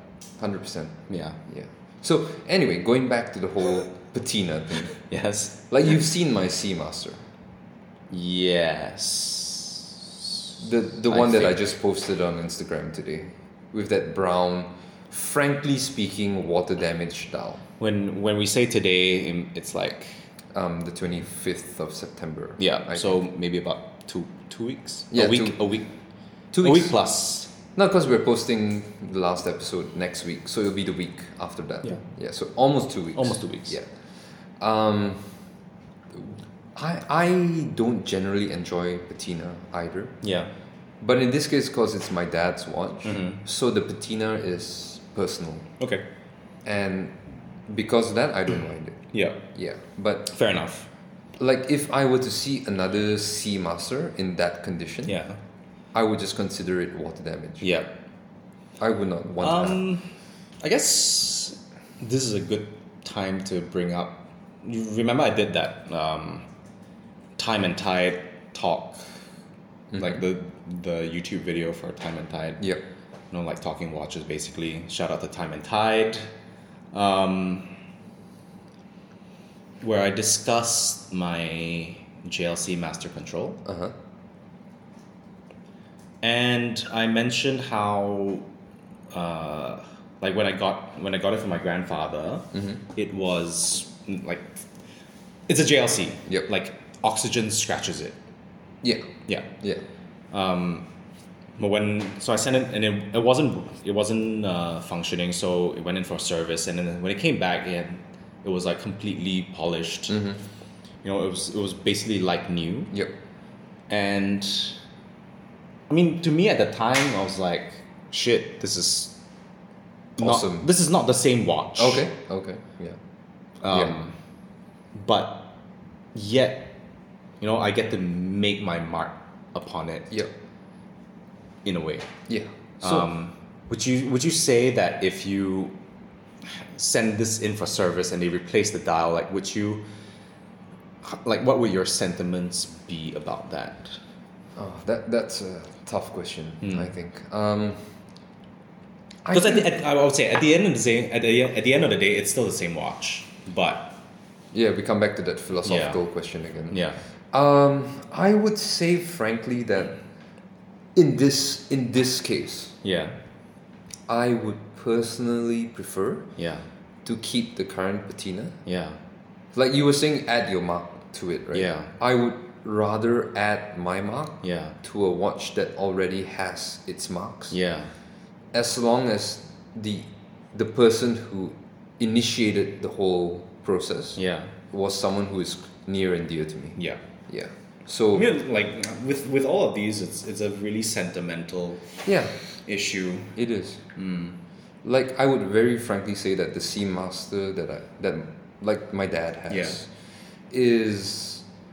hundred percent. Yeah. Yeah. So anyway, going back to the whole patina thing, Yes. like you've seen my Seamaster. Yes. The the I one that I think- just posted on Instagram today, with that brown, frankly speaking, water damage dal. When when we say today, im- it's like Um, the twenty fifth of September. yeah. I so maybe about two two weeks. Yeah, a week. two- a week. two A weeks. week plus. Not because we're posting the last episode next week, so it'll be the week after that. Yeah. Yeah. So almost two weeks. Almost two weeks. Yeah. Um, I I don't generally enjoy patina either, Yeah. but in this case, because it's my dad's watch, Mm-hmm. so the patina is personal, Okay. and because of that, I don't mind it. Yeah. Yeah. But Fair enough. like, if I were to see another Sea Master in that condition, Yeah. I would just consider it water damage. Yeah. I would not want that. Um, I guess this is a good time to bring up. You remember I did that um, time and tide talk, like the the YouTube video for time and tide. Yep. You know, like talking watches basically. Shout out to Time and Tide, um, where I discussed my JLC Master Control. Uh huh. and I mentioned how, uh, like when I got when I got it from my grandfather, it was mm, like it's a JLC. Yep. Like oxygen scratches it. Yeah. Yeah. Yeah. But when so I sent it and it, it wasn't it wasn't uh, functioning, so it went in for service, and then when it came back, it it was like completely polished. You know, it was it was basically like new. Yep. and I mean, to me at the time, I was like, "Shit, this is not, Awesome. This is not the same watch." Okay. Okay. Yeah. Um, Yeah. But yet, you know, I get to make my mark upon it Yeah. in a way. Yeah. So um, would you would you say that if you send this in for service and they replace the dial, like would you, like what would your sentiments be about that? oh, that that's a tough question. I think. Um, I Hmm. Because at, think- the- at, I would say at the end of the day, at the, at the end of the day, it's still the same watch. But yeah, we come back to that philosophical question again. yeah, Um, I would say frankly that in this in this case, yeah, I would personally prefer yeah, to keep the current patina. yeah, Like you were saying, add your mark to it, right? Yeah. I would rather add my mark yeah, to a watch that already has its marks. yeah, as long as the the person who initiated the whole process yeah, was someone who is near and dear to me. yeah. Yeah. So You know, like with with all of these, it's it's a really sentimental yeah, issue. it is. Like I would very frankly say that the Sea Master that I that like my dad has Yeah. is